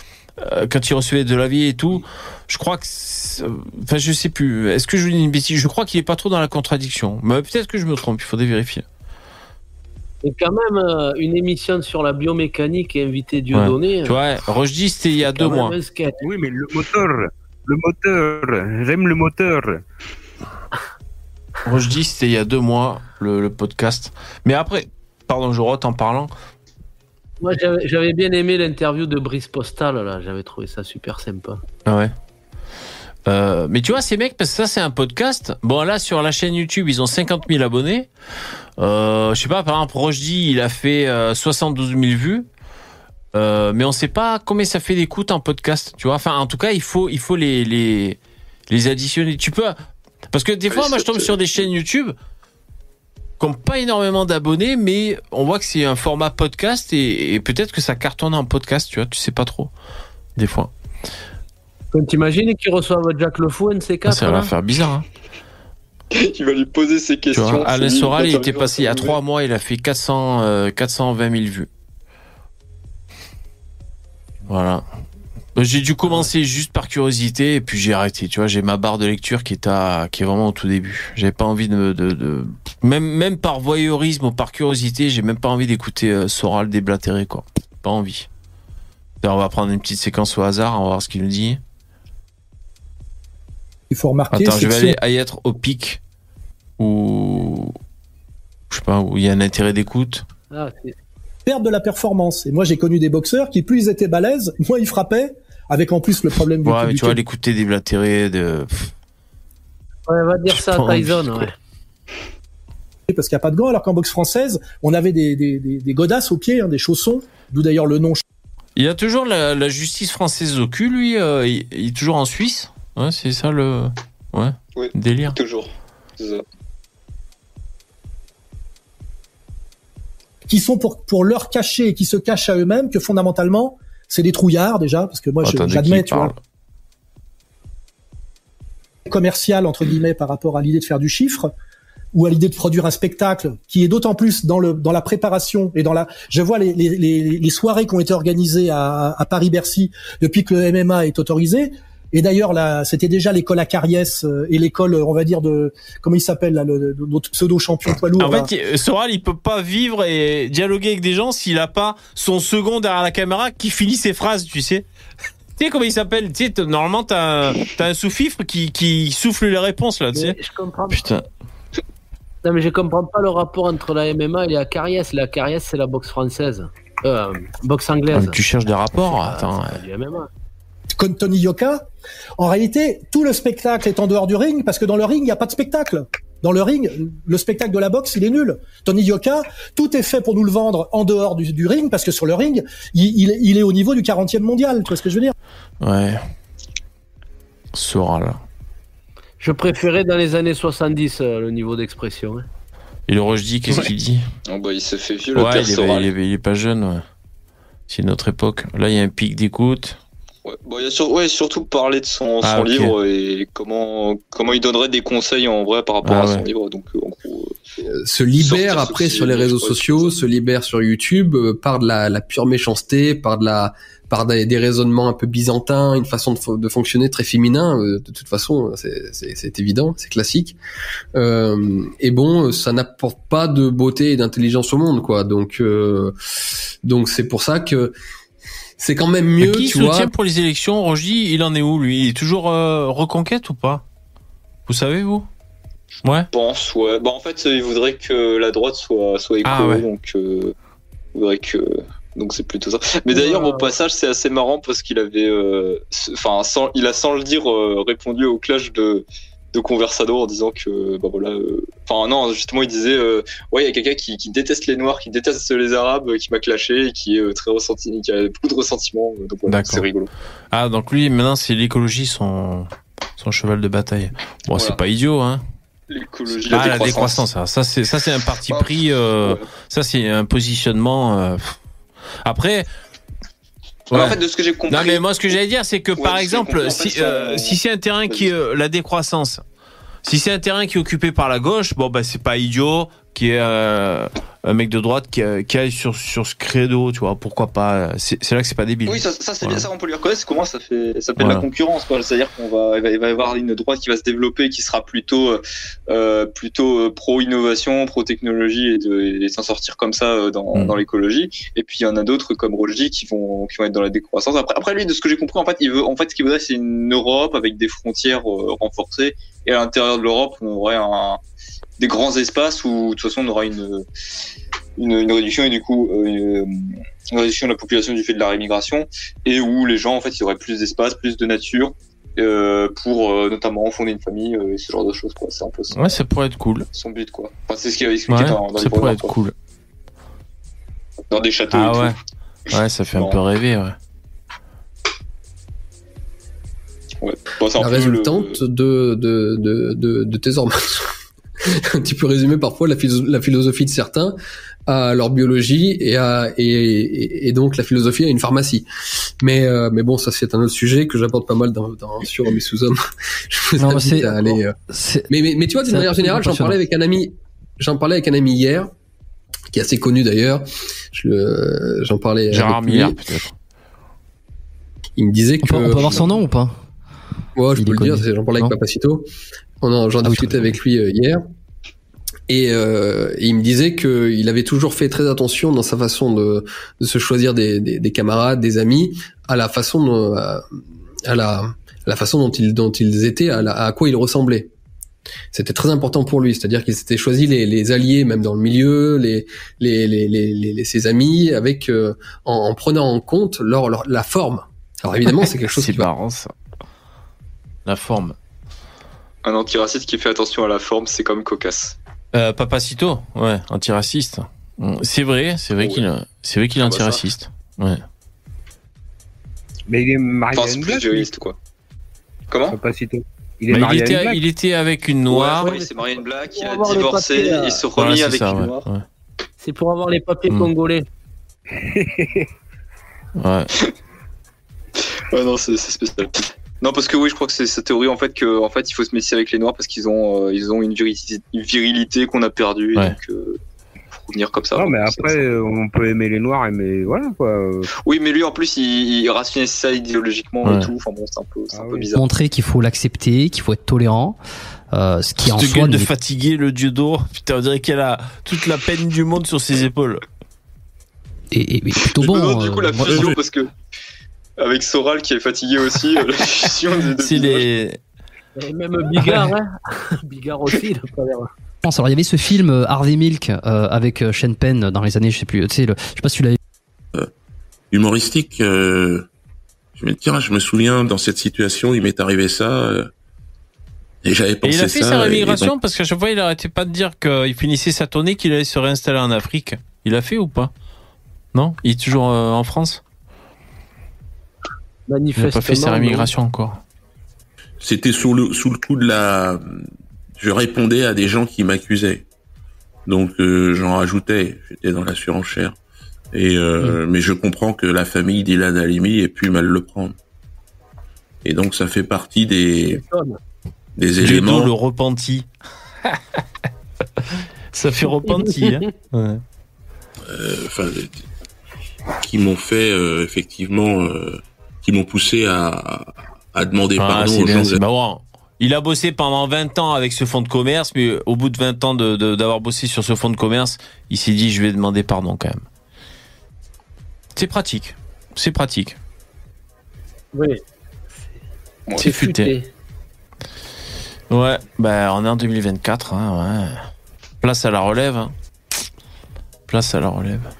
euh, quand il recevait de la vie et tout, je crois que, enfin, je sais plus. Est-ce que je dis une bêtise? Je crois qu'il est pas trop dans la contradiction. Mais peut-être que je me trompe. Il faudrait vérifier. Et quand même, euh, une émission sur la biomécanique et invité Dieudonné. Ouais. Tu vois, c'était il y a deux mois. Oui, mais le moteur, le moteur, j'aime le moteur. Rochdi, c'était il y a deux mois, le, le podcast. Mais après, pardon, je rote en parlant. Moi, j'avais j'avais bien aimé l'interview de Brice Postal, là. J'avais trouvé ça super sympa. Ah ouais. Euh, mais tu vois, ces mecs, parce que ça, c'est un podcast. Bon, là, sur la chaîne YouTube, ils ont 50 000 abonnés. Euh, je sais pas, par exemple, Rochdi, il a fait euh, 72 000 vues. Euh, mais on sait pas combien ça fait d'écoute en podcast, tu vois. Enfin, en tout cas, il faut, il faut les, les, les additionner. Tu peux, parce que des fois, moi, je tombe sur des chaînes YouTube qui n'ont pas énormément d'abonnés, mais on voit que c'est un format podcast et, et peut-être que ça cartonne en podcast, tu vois. Tu sais pas trop, des fois. Quand t'imagines qu'ils reçoivent Jack Le Fou, NC4 Ah, ça va là faire bizarre. Hein. Il va lui poser ses Tu questions. vois, Alain Soral, il était passé il y a interviewé. trois mois, il a fait 400, euh, 420 000 vues. Voilà. J'ai dû commencer juste par curiosité et puis j'ai arrêté. Tu vois, j'ai ma barre de lecture qui est à, qui est vraiment au tout début. J'avais pas envie de, me- de, de- même, même par voyeurisme ou par curiosité, j'ai même pas envie d'écouter euh, Soral déblatérer, quoi. Pas envie. D'ailleurs, on va prendre une petite séquence au hasard, on va voir ce qu'il nous dit. Il faut remarquer, Attends, je vais que aller à y être au pic où je sais pas où il y a un intérêt d'écoute. Ah, c'est- on perd de la performance. Et moi, j'ai connu des boxeurs qui, plus ils étaient balèzes, moins ils frappaient, avec en plus le problème du Ouais, mais tu vois, l'écouter déblatérer de. Ouais, va dire ça à Tyson, ouais. parce qu'il n'y a pas de gants, alors qu'en boxe française, on avait des, des, des, des godasses aux pieds, hein, des chaussons, d'où d'ailleurs le nom. Il a toujours la, la justice française au cul, lui. euh, il, il est toujours en Suisse. Ouais, c'est ça le. Ouais. Oui, Délire. toujours. Ça. Qui sont pour, pour leur cacher et qui se cachent à eux-mêmes, que fondamentalement, c'est des trouillards déjà, parce que moi, j'admets, tu vois, commercial entre guillemets par rapport à l'idée de faire du chiffre ou à l'idée de produire un spectacle qui est d'autant plus dans le dans la préparation et dans la je vois les les, les, les soirées qui ont été organisées à, à Paris Bercy depuis que le MMA est autorisé et d'ailleurs là c'était déjà l'école à Cariès euh, et l'école on va dire de comment il s'appelle là notre pseudo champion poids lourd En là. fait, il- Soral, il peut pas vivre et dialoguer avec des gens s'il a pas son second derrière la caméra qui finit ses phrases, tu sais. Tu sais comment il s'appelle Tu sais, normalement, t'as un, t'as un sous-fifre qui, qui souffle les réponses, là, tu sais. Je comprends. Putain. Non, mais je comprends pas le rapport entre la MMA et la Cariès. La Cariès, c'est la boxe française. Euh, boxe Ah, anglaise. tu cherches des rapports Attends. C'est pas du MMA. Comme Tony Yoka, en réalité, tout le spectacle est en dehors du ring parce que dans le ring, il n'y a pas de spectacle. Dans le ring, le spectacle de la boxe, il est nul. Tony Yoka, tout est fait pour nous le vendre en dehors du, du ring parce que sur le ring, il, il- il est au niveau du 40e mondial. Tu vois ce que je veux dire? Ouais. Soral. Je préférais dans les années 70 euh, le niveau d'expression. hein. Et le Rochdi, qu'est-ce qu'il dit? Oh, bah, il se fait vieux, le Ouais, père il est, Soral. il, est, il est pas jeune, ouais. C'est notre époque. Là, il y a un pic d'écoute. Ouais, bon, il y a sur- ouais, surtout parler de son, Ah, son ok. livre et comment, comment il donnerait des conseils en vrai par rapport Ah, à son ouais. livre. Donc, euh, en gros, Euh, se libère après sur les réseaux sociaux, se libère sur YouTube euh, par de la, la pure méchanceté, par de la par des, des raisonnements un peu byzantins, une façon de, de fonctionner très féminin. euh, de toute façon, c'est- c'est c'est évident, c'est classique. Euh, et bon, ça n'apporte pas de beauté et d'intelligence au monde, quoi. Donc, euh, Donc c'est pour ça que c'est quand même mieux, Qui tu vois. soutient pour les élections Rogy, il en est où lui? Il est toujours euh, reconquête ou pas? Vous savez vous? Ouais. Je pense, ouais. Bah, en fait, il voudrait que la droite soit, soit écolo, Ah ouais. donc euh, il voudrait que. Donc c'est plutôt ça. Mais d'ailleurs, mon passage, c'est assez marrant parce qu'il avait, euh, enfin, il a sans le dire euh, répondu au clash de, de Conversado en disant que, bah voilà, euh, enfin non, justement, il disait, euh, ouais, il y a quelqu'un qui, qui déteste les Noirs, qui déteste les Arabes, euh, qui m'a clashé et qui est très ressenti, qui a beaucoup de ressentiment. Donc voilà, c'est rigolo. Ah donc lui maintenant c'est l'écologie son son cheval de bataille. Bon c'est pas idiot hein. L'écologie, Ah la décroissance ça, ça c'est ça c'est un parti pris euh, ça c'est un positionnement euh, après Ouais. En fait, de ce que j'ai compris. Non mais moi ce que j'allais dire c'est que Ouais, par exemple en fait, euh, si c'est un terrain qui euh, la décroissance si c'est un terrain qui est occupé par la gauche bon bah c'est pas idiot qui est euh, un mec de droite qui, euh, qui aille sur sur ce credo tu vois pourquoi pas c'est c'est là que c'est pas débile. Oui, ça, ça c'est Voilà. bien, ça on peut lui reconnaître. Comment ça fait, ça fait de la concurrence, quoi. C'est-à-dire qu'on va, il va, y avoir une droite qui va se développer, qui sera plutôt, euh, euh, plutôt pro innovation, pro technologie et de et s'en sortir comme ça euh, dans, Mm. dans l'écologie. Et puis il y en a d'autres comme Roger qui vont, qui vont être dans la décroissance. Après, après lui, de ce que j'ai compris, en fait, il veut, en fait, ce qu'il voudrait, c'est une Europe avec des frontières euh, renforcées et à l'intérieur de l'Europe, on aurait un, des grands espaces où de toute façon on aura une une, une réduction et du coup euh, une, une réduction de la population du fait de la rémigration et où les gens en fait ils auraient plus d'espace, plus de nature euh, pour euh, notamment fonder une famille euh, et ce genre de choses quoi. C'est un peu son, Ouais ça pourrait être cool. son but quoi. Enfin, c'est ce qu'il avait expliqué Ouais, dans, dans les ça pourrait être quoi. cool. Dans des châteaux Ah et ouais. tout. Ouais, ça fait un peu rêver, ouais. Ouais. Bon, la résultante de, de, de, de, de tes hormones. tu peux résumer parfois la, philo- la philosophie de certains à leur biologie et, à, et, et, donc la philosophie à une pharmacie. Mais, euh, mais bon, ça c'est un autre sujet que j'aborde pas mal dans, dans, sur mes sous-hommes. Je vous Non, mais invite à aller. euh, Mais, mais, mais tu vois, d'une manière générale, j'en parlais avec un ami. J'en parlais avec un ami hier, qui est assez connu d'ailleurs. Je le- J'en parlais. Gérard. Miller, peut-être. Il me disait On que. peut, on peut avoir son nom ou pas? Ouais, je Il peux le dire, j'en parlais avec Papacito. On en- J'en Ah discutais avec lui euh, hier. Et, euh, il me disait qu'il avait toujours fait très attention dans sa façon de, de se choisir des, des, des camarades, des amis, à la façon, dont- à, à la, à la façon dont ils, dont ils étaient, à, la- à quoi ils ressemblaient. C'était très important pour lui, c'est-à-dire qu'il s'était choisi les, les alliés, même dans le milieu, les, les, les, les, les- les- ses amis, avec euh, en, en prenant en compte leur, leur- la forme. Alors évidemment, c'est quelque chose C'est marrant ça. La forme. Un antiraciste qui fait attention à la forme, c'est comme cocasse. Euh, Papacito, ouais, antiraciste. Mm, C'est vrai, c'est vrai qu'il c'est vrai qu'il est Ah bah antiraciste. Ouais. Mais il est marié Enfin, à c'est une plus blague. viriliste quoi. Comment Papacito. Il est Bah, il, marié à une il était avec une noire. Ouais, ouais, il s'est marié à une blague, il a divorcé, papier, là. il se remis c'est avec ça, une ouais, noire. ouais. C'est pour avoir les papiers Mm. congolais. Ouais. Ouais, non, c'est c'est spécial. Non, parce que oui, je crois que c'est cette théorie en fait que en fait il faut se méfier avec les noirs parce qu'ils ont euh, ils ont une virilité, qu'on a perdue. et Ouais. Donc euh, faut revenir comme ça. Non, mais après, euh, on peut aimer les noirs, mais voilà quoi. euh. Oui, mais lui en plus il, il ça idéologiquement Ouais. et tout. Enfin bon, c'est un peu c'est Ah un peu bizarre. Montrer qu'il faut l'accepter, qu'il faut être tolérant, euh, ce qui en Cette soi de fatigué, le dieu d'or. Putain, on dirait qu'elle a toute la peine du monde sur ses épaules. est, est- est plutôt bon. du coup la fusion moi- parce que avec Soral qui est fatigué aussi, euh, la fusion des deux C'est les. Et même Bigard, hein. Bigard aussi, pense. Alors il y avait ce film euh, Harvey Milk euh, avec euh, Sean Penn dans les années, je sais plus, tu sais, le- je sais pas si tu l'avais humoristique. euh, je me tiens, je me souviens dans cette situation, il m'est arrivé ça. euh, et j'avais Et pensé il a fait ça. sa et rémigration donc- parce qu'à chaque fois il arrêtait pas de dire qu'il finissait sa tournée, qu'il allait se réinstaller en Afrique. Il a fait ou pas? Non? Il est toujours euh, en France? Il n'a pas fait sa Manifestement, rémigration encore. C'était sous le, sous le coup de la. Je répondais à des gens qui m'accusaient. Donc euh, j'en rajoutais. J'étais dans la surenchère. Et euh, mais je comprends que la famille d'Ilan Halimi ait pu mal le prendre. Et donc ça fait partie des des éléments. d'eau, le repenti. Ça fait repenti. Hein Ouais. euh, enfin, qui m'ont fait euh, effectivement, euh, qui m'ont poussé à, à demander Ah, pardon aux bien, gens. marrant. Il a bossé pendant 20 ans avec ce fonds de commerce, mais au bout de 20 ans de- de- d'avoir bossé sur ce fonds de commerce, il s'est dit je vais demander pardon quand même. C'est pratique. C'est pratique. Oui. C'est futé. Ouais, bah on est en 2024. Hein, ouais. Place à la relève. hein. Place à la relève.